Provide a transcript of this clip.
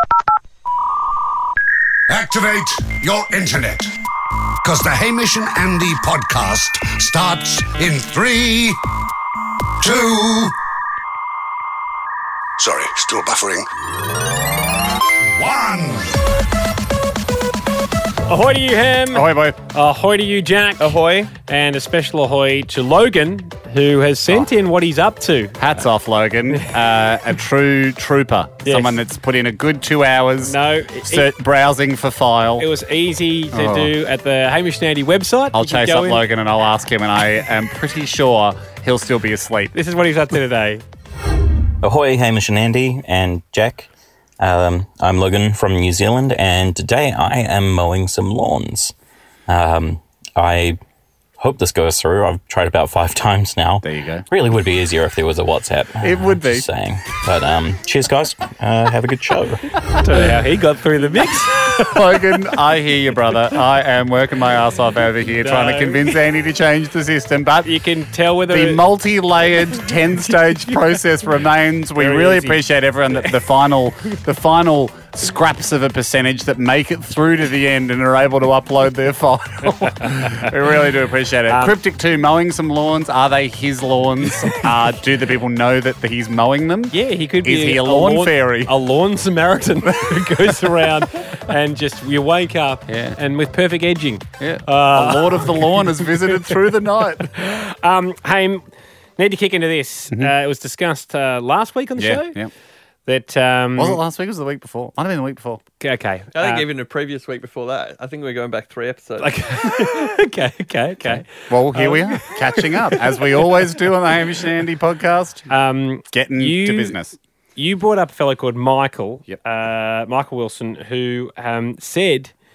Activate your internet. Because the Hamish and Andy podcast starts in three, two. Sorry, still buffering. One. Ahoy to you, Ham. Ahoy, boy. Ahoy to you, Jack. Ahoy. And a special ahoy to Logan, who has Oh. sent in what he's up to. Hats off, Logan. Uh, a true trooper. Yes. Someone that's put in a good two hours No, it- ser- browsing for file. It was easy to Oh. do at the Hamish and Andy website. I'll You can chase go up in. Logan and I'll ask him, and I am pretty sure he'll still be asleep. This is what he's up to today. Ahoy, Hamish and Andy and Jack. Um, I'm Logan from New Zealand, and today I am mowing some lawns. Um, I hope this goes through. I've tried about five times now. There you go. Really would be easier if there was a WhatsApp. It would Just be. saying. But um, cheers, guys. Uh, have a good show. I don't know how he got through the mix. Logan, I hear you, brother. I am working my ass off over here trying No. to convince Andy to change the system, but you can tell whether the it- multi layered 10 stage process remains. We Very really easy. appreciate everyone that the final, the final scraps of a percentage that make it through to the end and are able to upload their file. we really do appreciate it. Um, Cryptic 2 mowing some lawns. Are they his lawns? uh, do the people know that he's mowing them? yeah, he could be Is he a lawn fairy? a lawn Samaritan who goes around and just you wake up Yeah. and with perfect edging. Yeah. Uh, a lord of the lawn has visited through the night. Um, Ham, need to kick into this. Mm-hmm. Uh, it was discussed uh, last week on the show that um, Was it last week? or Was it the week before? Might have been the week before. okay. I think uh, even the previous week before that, I think we're going back three episodes. okay, okay, okay. Well, here Um, we are, catching up as we always do on the Hamish and Andy podcast. Um, Getting you- to business. you brought up a fellow called Michael, Yep. uh, Michael Wilson, who um, said